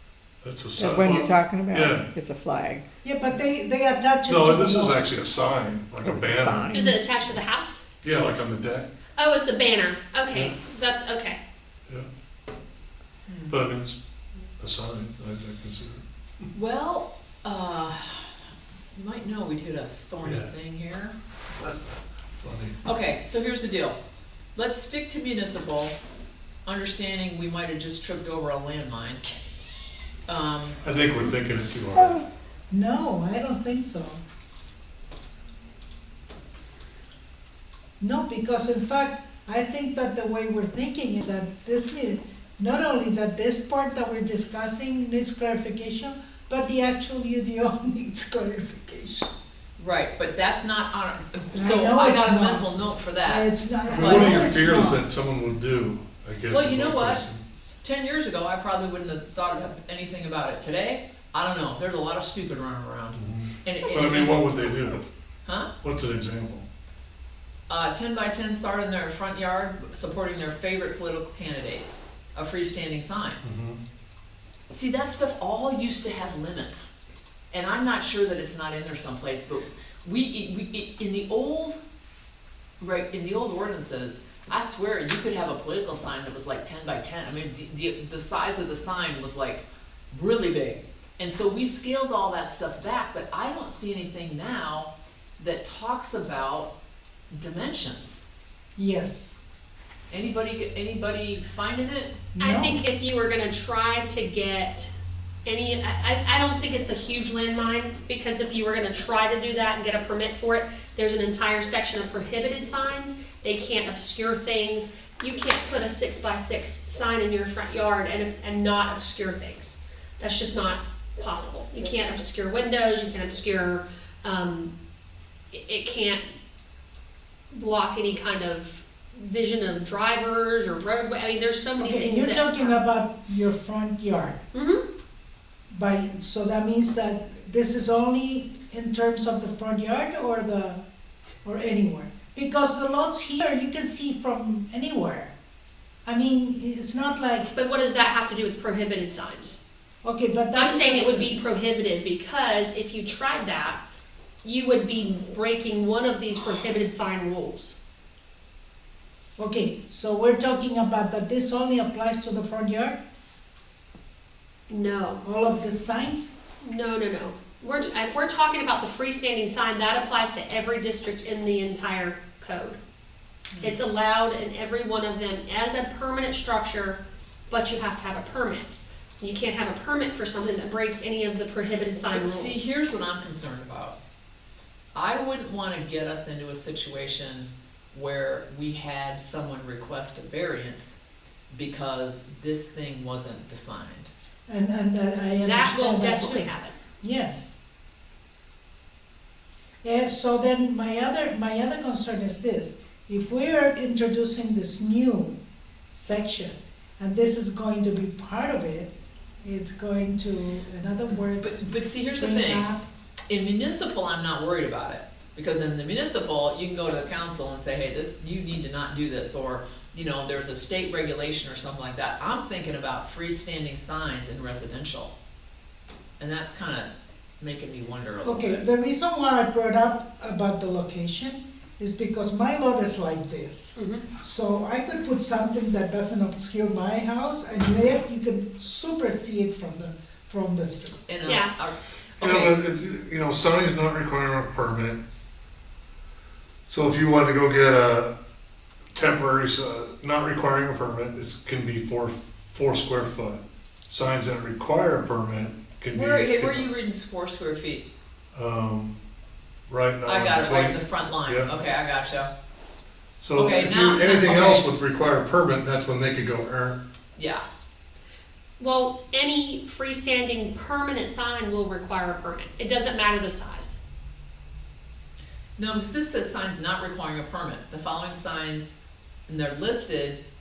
That's a That sign. one you're talking about? Yeah. It's a flag. Yeah, but they, they attach it to the No, this is wall. actually a sign, like a It's banner. sign. Is it attached to the house? Yeah, like on the deck, Oh, it's a banner. Okay, Yeah. that's okay. yeah. Hmm. But I mean, it's a sign, I think, consider it. Well, uh, you might know we did a thorny Yeah. thing here. funny. Okay, so here's the deal. Let's stick to municipal, understanding we might have just tripped over a landmine. Um, I think we're thinking it too hard. No, I don't think so. No, because in fact, I think that the way we're thinking is that this need, not only that this part that we're discussing needs clarification, but the actual UDO needs clarification. right, but that's not on, so know I it's got a not. mental note for that. It's not. I I mean, What are know your it's fears not. that someone will do, I guess? Well, is you my know what? question. Ten years ago, I probably wouldn't have thought of anything about it. Today, I don't know, there's a lot of stupid running around. And it- But I mean, it, what would they do? huh? What's an example? Uh, ten by ten start in their front yard, supporting their favorite political candidate, a freestanding sign. See, that stuff all used to have limits, and I'm not sure that it's not in there someplace, but we, it- we, it- in the old, right, in the old ordinances, I swear, you could have a political sign that was like ten by ten, I mean, the, the, the size of the sign was like really big. And so we scaled all that stuff back, but I don't see anything now that talks about dimensions. Yes. Anybody, anybody finding it? I No. think if you were gonna try to get any, I, I, I don't think it's a huge landmine, because if you were gonna try to do that and get a permit for it, there's an entire section of prohibited signs, they can't obscure things. You can't put a six by six sign in your front yard and, and not obscure things. That's just not possible. You can't obscure windows, you can obscure, um, it, it can't block any kind of vision of drivers or roadway, I mean, there's so many Okay, things you're that. talking about your front yard, Mhm. by, so that means that this is only in terms of the front yard or the, or anywhere? Because the lots here, you can see from anywhere. I mean, it's not like, But what does that have to do with prohibited signs? okay, but that's. I'm saying it just- would be prohibited because if you tried that, you would be breaking one of these prohibited sign rules. Okay, so we're talking about that this only applies to the front yard, No, all of the signs? no, no, no. We're, if we're talking about the freestanding sign, that applies to every district in the entire code. It's allowed in every one of them as a permanent structure, but you have to have a permit. You can't have a permit for something that breaks any of the prohibited sign But rules. see, here's what I'm concerned about. I wouldn't wanna get us into a situation where we had someone request a variance because this thing wasn't defined. And, and that I understand That will too. definitely happen. Yes. And so then my other, my other concern is this, if we are introducing this new section, and this is going to be part of it, it's going to, in other But, words. but see, here's the bring thing, up- in municipal, I'm not worried about it, because in the municipal, you can go to the council and say, hey, this, you need to not do this, or, you know, there's a state regulation or something like that. I'm thinking about freestanding signs in residential, and that's kinda making me wonder a little Okay, bit. the reason why I brought up about the location is because my lot is like this. Mhm. Mm-hmm. So I could put something that doesn't obscure my house, and yet you could super see it from the, from the street. And, uh, Yeah. our- You know, okay, but it- you know, Sunny's not requiring a permit. So if you want to go get a temporary, s- uh, not requiring a permit, it's, can be four, four square foot. Signs that require a permit can be. where, hey, where are you reading four square feet? Um, right now. I got it right in the 20 front line, Uh, Yeah. okay, I gotcha, So okay, if now- you, anything okay. else would require a permit, that's when they could go, er, yeah, Well, any freestanding permanent sign will require a permit. It doesn't matter the size. No, because this says signs not requiring a permit, the following signs, and they're listed,